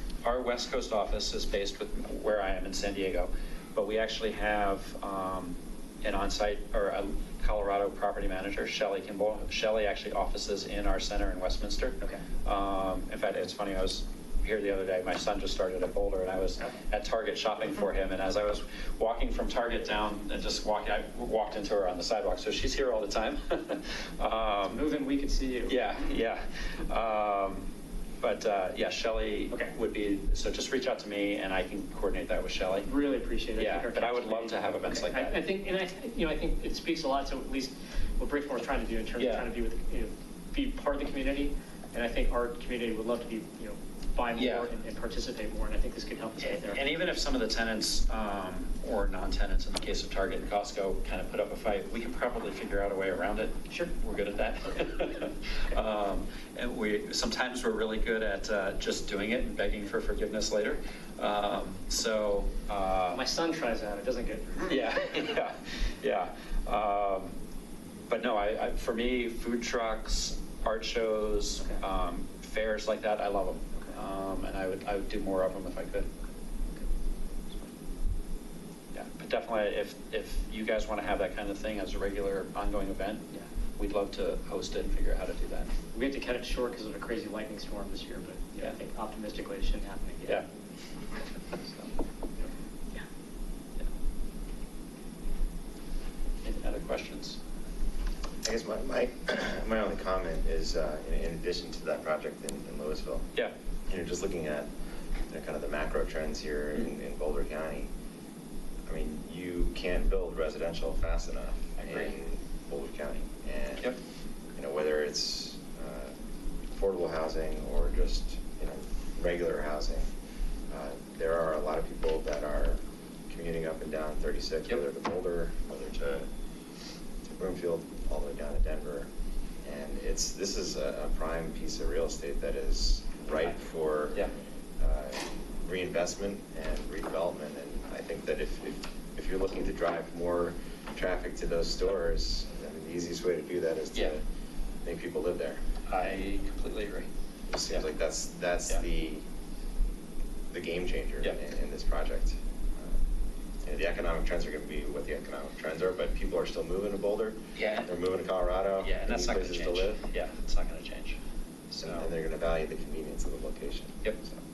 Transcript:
our West Coast office is based with where I am in San Diego, but we actually have um, an on-site or a Colorado property manager, Shelley Kimball. Shelley actually offices in our center in Westminster. Okay. Um, In fact, it's funny, I was here the other day, my son just started at Boulder, and I was at Target shopping for him, and as I was walking from Target down and just walking, I walked into her on the sidewalk, so she's here all the time. Um, Moving, we could see you. yeah, yeah. Um, But uh, yeah, Shelley Okay. would be, so just reach out to me and I can coordinate that with Shelley. Really appreciate it. I Yeah, think our but I would council love to meeting- have events Okay. like that. I I think, and I, th- you know, I think it speaks a lot to at least what Bridgeport's trying to do in terms of Yeah. trying to be with, you know, be part of the community. And I think our community would love to be, you know, buy Yeah. more and and participate more, and I think this could help us get there. And even if some of the tenants um, or non-tenants, in the case of Target and Costco, kind of put up a fight, we can probably figure out a way around it. Sure. We're good at that. Um, And we, sometimes we're really good at uh, just doing it and begging for forgiveness later. Um, So. uh, My son tries that, it doesn't get. Yeah, yeah, yeah. Um, But no, I, I- for me, food trucks, art shows, Okay. um, fairs like that, I love Okay. them. And I would, I would do more of them if I could. Yeah, but definitely, if, if you guys want to have that kind of thing as a regular ongoing event, Yeah. we'd love to host it and figure out how to do that. We had to cut it short because of a crazy lightning storm this year, but yeah, I Yeah. think optimistically it shouldn't happen Yeah. again. So, Yeah. Any other questions? I guess my, my, my only comment is, uh, in- in addition to that project in in Louisville. Yeah. You know, just looking at, you know, kind of the macro trends here Mm-hmm. in, in Boulder County. I mean, you can't build residential fast enough I agree. in Boulder County. And, Yep. you know, whether it's, uh, affordable housing or just, you know, regular housing, uh, there are a lot of people that are commuting up and down thirty-six, Yep. whether to Boulder, whether to to Broomfield, all the way down to Denver. And it's, this is a a prime piece of real estate that is ripe for Yeah. uh, reinvestment and redevelopment. And I think that if, if- if you're looking to drive more traffic to those stores, I mean, the easiest way to do that is Yeah. to make people live there. I completely agree. It seems like that's, that's Yeah. the, the game changer Yeah. in, in this project. Uh, you know, The economic trends are going to be what the economic trends are, but people are still moving to Boulder. Yeah. They're moving to Colorado. Yeah, and They that's need not going Oh, to places change. live. Yeah, it's not going to change. So. And they're going to value the convenience of the location. Yep. So,